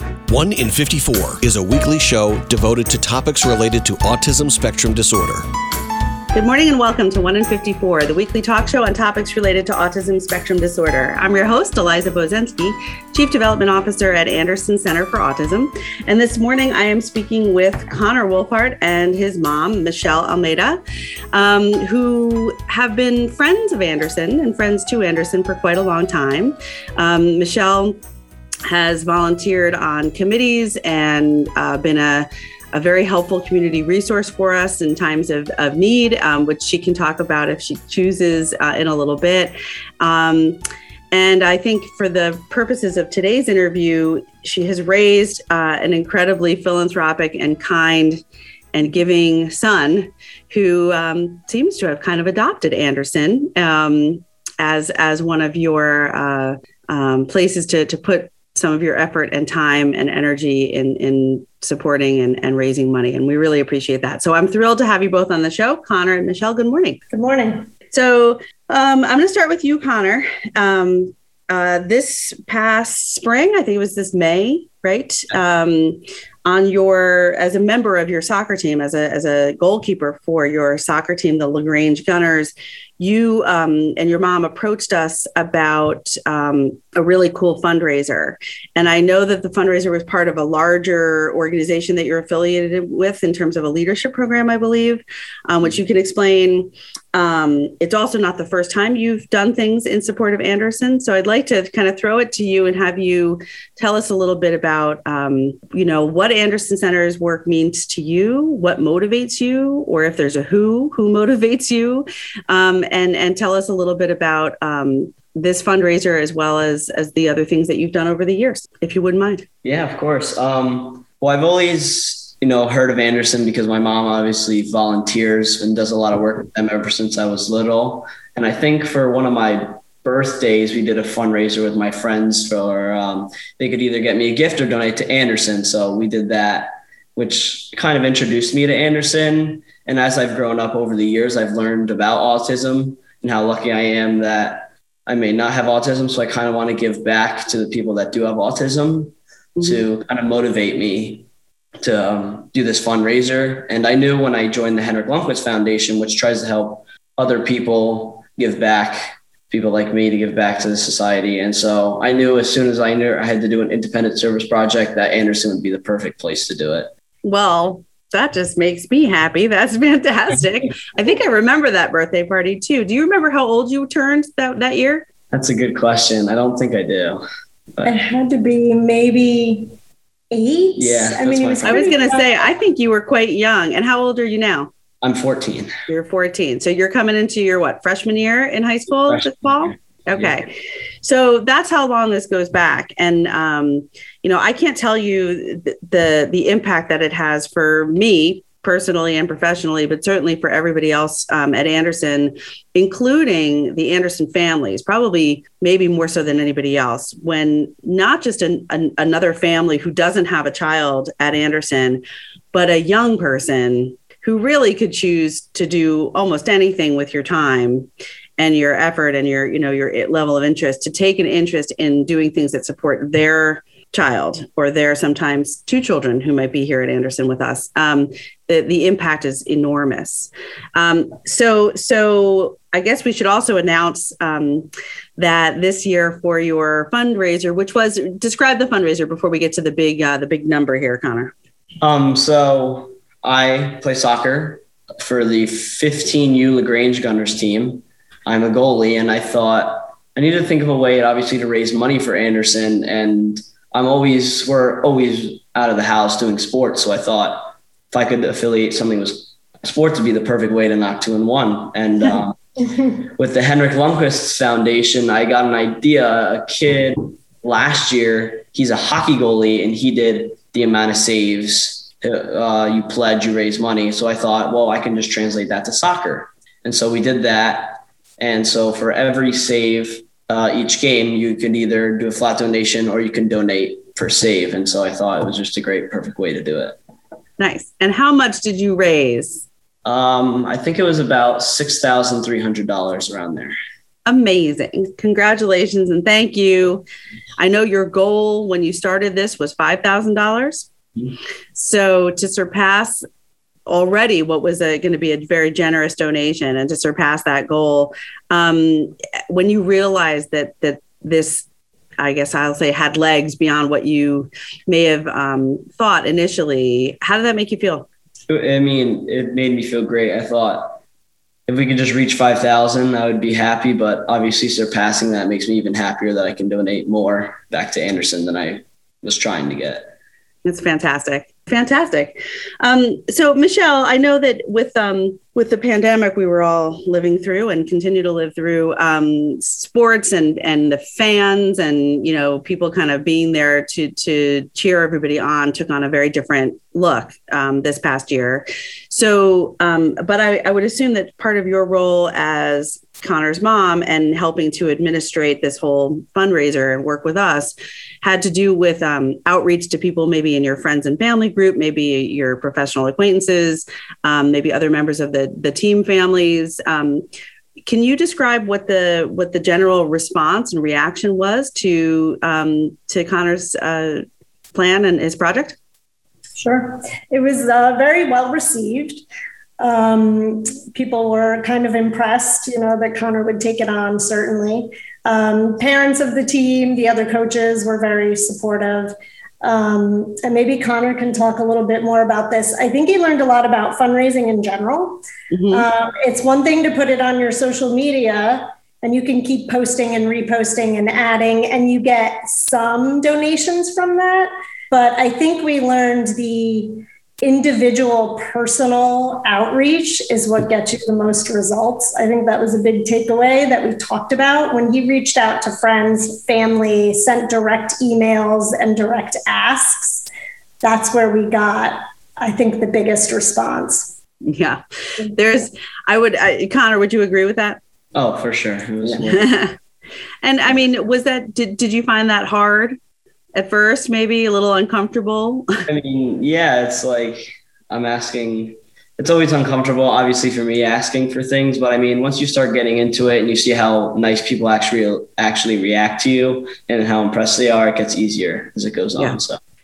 1 in 54 is a weekly show devoted to topics related to autism spectrum disorder. Good morning and welcome to 1 in 54, the weekly talk show on topics related to autism spectrum disorder. I'm your host, Eliza Bozensky, Chief Development Officer at Anderson Center for Autism. And this morning I am speaking with Connor Wolfhard and his mom, Michelle Almeida, um, who have been friends of Anderson and friends to Anderson for quite a long time. Um, Michelle has volunteered on committees and uh, been a a very helpful community resource for us in times of, of need, um, which she can talk about if she chooses uh, in a little bit. Um, and I think for the purposes of today's interview, she has raised uh, an incredibly philanthropic and kind and giving son who um, seems to have kind of adopted Anderson um, as as one of your uh, um, places to to put some of your effort and time and energy in in supporting and, and raising money and we really appreciate that. So i'm thrilled to have you both on the show. Connor and michelle good morning. Good morning. So um, i'm going to start with you connor. Um, uh, this past spring i think it was this may right? Um, on your as a member of your soccer team as a as a goalkeeper for your soccer team the lagrange gunners you um, and your mom approached us about um, a really cool fundraiser. And I know that the fundraiser was part of a larger organization that you're affiliated with in terms of a leadership program, I believe, um, which you can explain. Um, it's also not the first time you've done things in support of Anderson. So I'd like to kind of throw it to you and have you tell us a little bit about, um, you know, what Anderson Center's work means to you, what motivates you, or if there's a who, who motivates you, um, and and tell us a little bit about um, this fundraiser as well as as the other things that you've done over the years, if you wouldn't mind. Yeah, of course. Um, well, I've always you know heard of Anderson because my mom obviously volunteers and does a lot of work with them ever since I was little. And I think for one of my birthdays, we did a fundraiser with my friends for um, they could either get me a gift or donate to Anderson. So we did that, which kind of introduced me to Anderson. And as I've grown up over the years, I've learned about autism and how lucky I am that I may not have autism, so I kind of want to give back to the people that do have autism mm-hmm. to kind of motivate me to um, do this fundraiser. And I knew when I joined the Henrik Lundqvist Foundation, which tries to help other people give back, people like me to give back to the society. And so I knew as soon as I knew I had to do an independent service project that Anderson would be the perfect place to do it. Well, that just makes me happy. That's fantastic. I think I remember that birthday party too. Do you remember how old you turned that, that year? That's a good question. I don't think I do. But. It had to be maybe eight. Yeah. I mean, was I was going to say, I think you were quite young. And how old are you now? I'm 14. You're 14. So you're coming into your what, freshman year in high school freshman this fall? Year. Okay. Yeah. So that's how long this goes back. And, um, you know, I can't tell you the, the, the impact that it has for me personally and professionally, but certainly for everybody else um, at Anderson, including the Anderson families, probably maybe more so than anybody else, when not just an, an, another family who doesn't have a child at Anderson, but a young person who really could choose to do almost anything with your time and your effort and your you know your level of interest to take an interest in doing things that support their child or their sometimes two children who might be here at anderson with us um, the, the impact is enormous. Um, so so i guess we should also announce um, that this year for your fundraiser which was describe the fundraiser before we get to the big uh, the big number here connor. Um so i play soccer for the 15u lagrange gunners team I'm a goalie, and I thought I need to think of a way, obviously, to raise money for Anderson. And I'm always we're always out of the house doing sports, so I thought if I could affiliate something with sports would be the perfect way to knock two in one. And um, with the Henrik Lundqvist Foundation, I got an idea. A kid last year, he's a hockey goalie, and he did the amount of saves uh, you pledge, you raise money. So I thought, well, I can just translate that to soccer. And so we did that. And so for every save uh, each game, you can either do a flat donation or you can donate per save. And so I thought it was just a great, perfect way to do it. Nice. And how much did you raise? Um, I think it was about six thousand three hundred dollars around there. amazing. Congratulations and thank you. I know your goal when you started this was $5,000. dollars So to surpass already what was going to be a very generous donation and to surpass that goal, um, when you realized that that this I guess I'll say had legs beyond what you may have um, thought initially. How did that make you feel? I mean, it made me feel great. I thought if we could just reach 5,000, I would be happy. But obviously, surpassing that makes me even happier that I can donate more back to Anderson than I was trying to get. It's fantastic. Fantastic. Um, so, Michelle, I know that with um, with the pandemic we were all living through and continue to live through, um, sports and and the fans and you know people kind of being there to to cheer everybody on took on a very different look um, this past year. So, um, but I, I would assume that part of your role as Connor's mom and helping to administrate this whole fundraiser and work with us had to do with um, outreach to people maybe in your friends and family group, maybe your professional acquaintances, um, maybe other members of the the team families. Um, can you describe what the what the general response and reaction was to um, to Connor's uh, plan and his project? Sure, it was uh, very well received um, people were kind of impressed, you know, that Connor would take it on, certainly. Um, parents of the team, the other coaches were very supportive. Um, and maybe Connor can talk a little bit more about this. I think he learned a lot about fundraising in general. Mm-hmm. Uh, it's one thing to put it on your social media and you can keep posting and reposting and adding, and you get some donations from that. But I think we learned the individual personal outreach is what gets you the most results. I think that was a big takeaway that we talked about when he reached out to friends, family, sent direct emails and direct asks. That's where we got, I think, the biggest response. Yeah. There's, I would, I, Connor, would you agree with that? Oh, for sure. and I mean, was that, did, did you find that hard? At first, maybe a little uncomfortable? I mean, yeah, it's like I'm asking. It's always uncomfortable, obviously, for me asking for things. But I mean, once you start getting into it and you see how nice people actually actually react to you and how impressed they are, it gets easier as it goes yeah. on. So